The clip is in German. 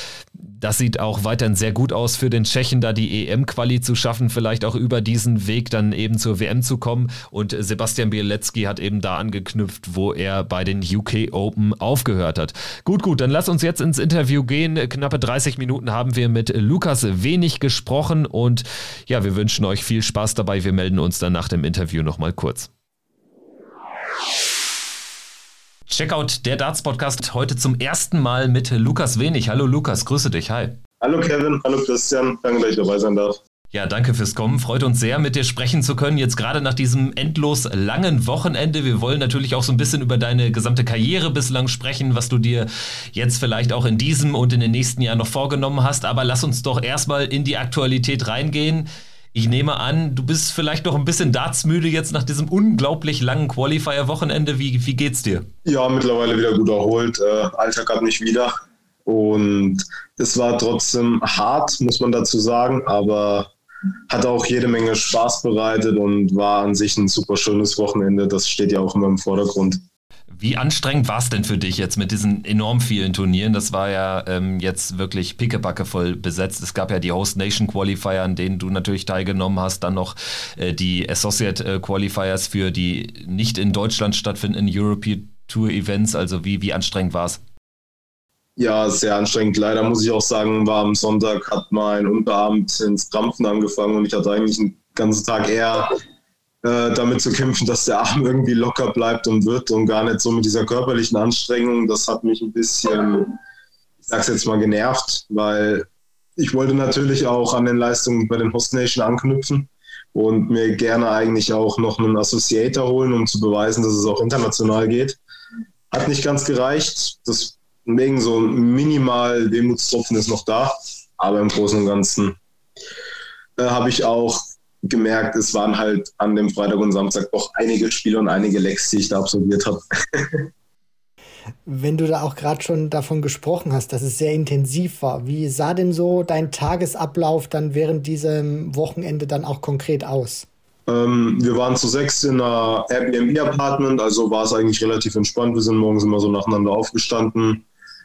das sieht auch weiterhin sehr gut aus für den Tschechen, da die EM-Quali zu schaffen, vielleicht auch über diesen Weg dann eben zur WM zu kommen. Und Sebastian Bielecki hat eben da angeknüpft, wo er bei den UK Open aufgehört hat. Gut, gut, dann lass uns jetzt ins Interview gehen. Knappe 30 Minuten haben wir mit Lukas wenig gesprochen und ja, wir wünschen euch viel Spaß dabei. Wir melden uns dann nach dem Interview nochmal kurz. Checkout der Darts Podcast heute zum ersten Mal mit Lukas Wenig. Hallo Lukas, grüße dich. Hi. Hallo Kevin, hallo Christian, danke, dass ich dabei sein darf. Ja, danke fürs Kommen. Freut uns sehr, mit dir sprechen zu können. Jetzt gerade nach diesem endlos langen Wochenende. Wir wollen natürlich auch so ein bisschen über deine gesamte Karriere bislang sprechen, was du dir jetzt vielleicht auch in diesem und in den nächsten Jahren noch vorgenommen hast. Aber lass uns doch erstmal in die Aktualität reingehen. Ich nehme an, du bist vielleicht noch ein bisschen dartsmüde jetzt nach diesem unglaublich langen Qualifier-Wochenende. Wie, wie geht's dir? Ja, mittlerweile wieder gut erholt. Äh, Alltag hat mich wieder. Und es war trotzdem hart, muss man dazu sagen, aber hat auch jede Menge Spaß bereitet und war an sich ein super schönes Wochenende. Das steht ja auch immer im Vordergrund. Wie anstrengend war es denn für dich jetzt mit diesen enorm vielen Turnieren? Das war ja ähm, jetzt wirklich pickebacke voll besetzt. Es gab ja die Host Nation Qualifier, an denen du natürlich teilgenommen hast. Dann noch äh, die Associate äh, Qualifiers für die nicht in Deutschland stattfindenden European Tour Events. Also wie, wie anstrengend war es? Ja, sehr anstrengend. Leider muss ich auch sagen, war am Sonntag, hat mein Unterarm ins Krampfen angefangen und ich hatte eigentlich den ganzen Tag eher äh, damit zu kämpfen, dass der Arm irgendwie locker bleibt und wird und gar nicht so mit dieser körperlichen Anstrengung. Das hat mich ein bisschen, ich sag's jetzt mal, genervt, weil ich wollte natürlich auch an den Leistungen bei den Host Nation anknüpfen und mir gerne eigentlich auch noch einen Associator holen, um zu beweisen, dass es auch international geht. Hat nicht ganz gereicht. Deswegen so ein minimal Wehmutstropfen ist noch da. Aber im Großen und Ganzen äh, habe ich auch gemerkt, es waren halt an dem Freitag und Samstag doch einige Spiele und einige Lecks, die ich da absolviert habe. Wenn du da auch gerade schon davon gesprochen hast, dass es sehr intensiv war, wie sah denn so dein Tagesablauf dann während diesem Wochenende dann auch konkret aus? Ähm, wir waren zu sechs in einer Airbnb-Apartment, also war es eigentlich relativ entspannt. Wir sind morgens immer so nacheinander aufgestanden,